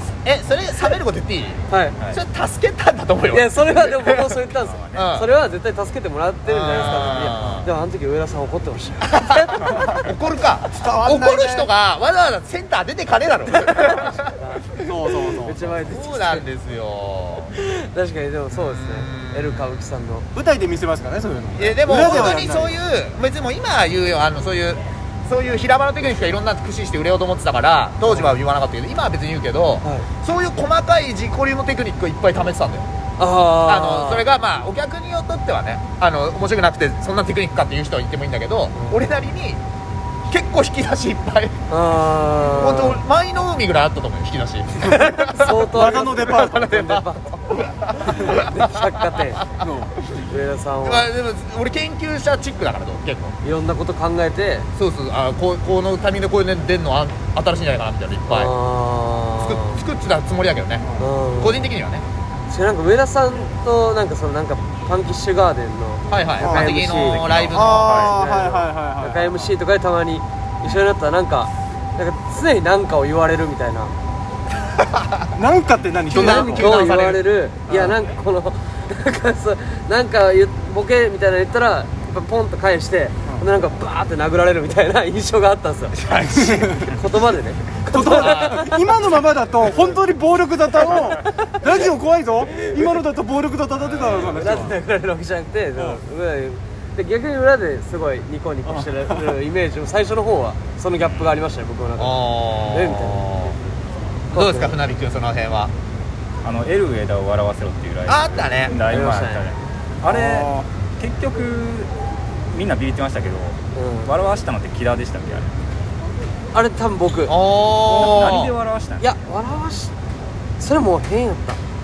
えそれ喋ること言っていいてはいはいそれ助けたんだと思うよいやそれはでも僕もそう言ったんですよ、 うんそれは絶対助けてもらってるんじゃないですかあーっていやでもあの時上田さん怒ってました 怒るか伝わんないね怒る人がわざわざセンター出てかねえだろそうそうそめっうちゃ前出てきて そうなんですよ確かにでもそうですねうんエル歌舞伎さんの舞台で見せますからねそういうのいやでも裏本では当やんないにそういう別にもう今は言うよあのそういうそういう平場のテクニックがいろんな駆使して売れようと思ってたから当時は言わなかったけど今は別に言うけど、はそういう細かい自己流のテクニックをいっぱい試してたんだよああのそれがまあお客によとってはねあの面白くなくてそんなテクニックかっていう人は言ってもいいんだけど、うん俺なりに結構引き出しいっぱいあ本当舞の海ぐらいあったと思うよ引き 出し相当あります中野デパー中ト野デパートで百貨店の上田さんまはあでも俺研究者チックだからと結構いろんなこと考えてそうそうあこうこのタイミングでこういうの出るのあ新しいんじゃないかなみたいなのいっぱい作あっ作ってたつもりだけどねーうん個人的にはねそれなんか上田さんとなんかそのなんかパンキッシュガーデンのはいはいあマセキのライブのあはあはいいはいはいはい中 MC とかでたまに一緒になったらなんかなんか常に何かを言われるみたいななんかって何どんな何かこと急をな言われるいやなんかこのなんかそうなんか言うボケみたいなの言ったらやっぱポンと返して、うんでなんかバーって殴られるみたいな印象があったんですよ言葉でね言葉で今のままだと本当に暴力沙汰をラジオ怖いぞ今のだと暴力沙汰だってたのかななぜ殴られるわけじゃなくて、その裏でで逆に裏ですごいニコニコしてるイメージも最初の方はそのギャップがありましたね僕の中であーえみたいなどうですか船引くんその辺はあの「エル枝を笑わせろ」っていうライブあったねライブもあったねあれあ結局みんなビビってましたけどうん笑わしたのってキラーでしたっけあれあれ多分僕いあ何でー笑わしたのや笑わしそれもう変やっ